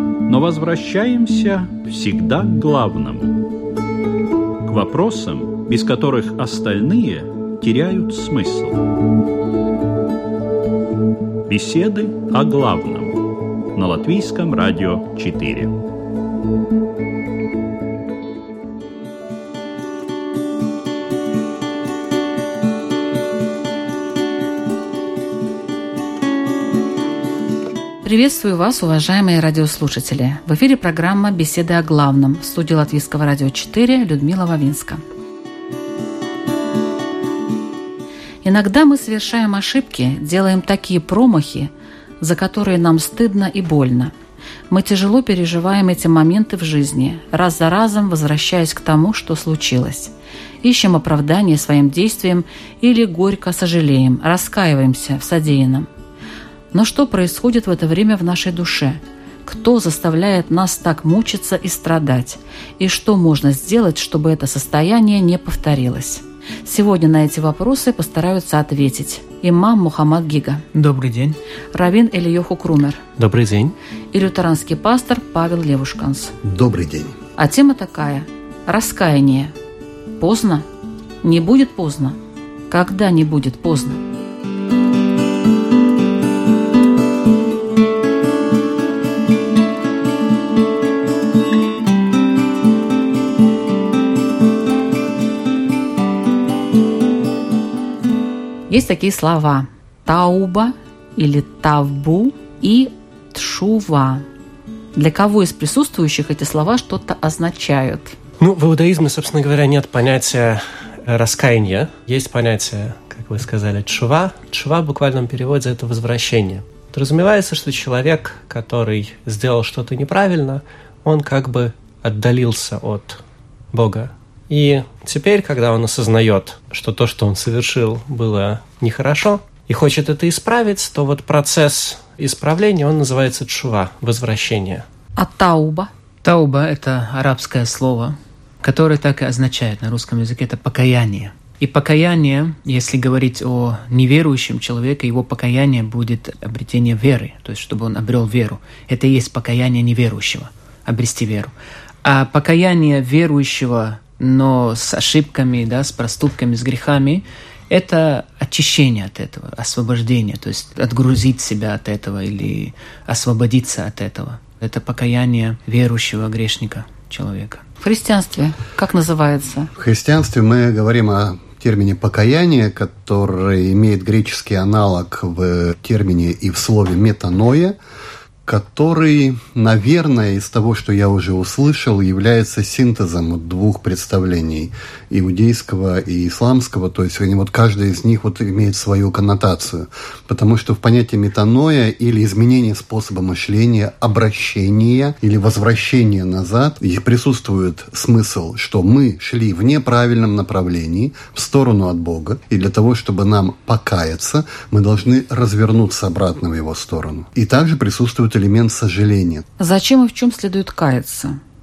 но возвращаемся всегда к главному, к вопросам, без которых остальные теряют смысл. Беседы о главном на Латвийском радио 4. Приветствую вас, уважаемые радиослушатели. В эфире программа «Беседы о главном» в студии Латвийского радио 4 Людмила Вавинска. Иногда мы совершаем ошибки, делаем такие промахи, за которые нам стыдно и больно. Мы тяжело переживаем эти моменты в жизни, раз за разом возвращаясь к тому, что случилось. Ищем оправдание своим действиям или горько сожалеем, раскаиваемся в содеянном – но что происходит в это время в нашей душе? Кто заставляет нас так мучиться и страдать? И что можно сделать, чтобы это состояние не повторилось? Сегодня на эти вопросы постараются ответить имам Мухаммад Гига. Добрый день. Равин Ильёху Крумер. Добрый день. И лютеранский пастор Павел Левушканс. Добрый день. А тема такая – раскаяние. Поздно? Не будет поздно. Когда не будет поздно? Такие слова «тауба» или «тавбу» и «тшува». Для кого из присутствующих эти слова что-то означают? Ну, в иудаизме, собственно говоря, нет понятия раскаяния. Есть понятие, как вы сказали, чува. Чува в буквальном переводе – это возвращение. Подразумевается, что человек, который сделал что-то неправильно, он как бы отдалился от Бога, и теперь, когда он осознает, что то, что он совершил, было нехорошо, и хочет это исправить, то вот процесс исправления, он называется чува, возвращение. А тауба? Тауба – это арабское слово, которое так и означает на русском языке – это покаяние. И покаяние, если говорить о неверующем человеке, его покаяние будет обретение веры, то есть чтобы он обрел веру. Это и есть покаяние неверующего, обрести веру. А покаяние верующего но с ошибками, да, с проступками, с грехами, это очищение от этого, освобождение, то есть отгрузить себя от этого или освободиться от этого. Это покаяние верующего грешника человека. В христианстве как называется? В христианстве мы говорим о термине покаяние, который имеет греческий аналог в термине и в слове метаноя, который, наверное, из того, что я уже услышал, является синтезом двух представлений иудейского и исламского, то есть они вот каждый из них вот имеет свою коннотацию, потому что в понятии метаноя или изменение способа мышления, обращения или возвращения назад, и присутствует смысл, что мы шли в неправильном направлении, в сторону от Бога, и для того, чтобы нам покаяться, мы должны развернуться обратно в его сторону. И также присутствует существует элемент сожаления. Зачем и в чем следует каяться?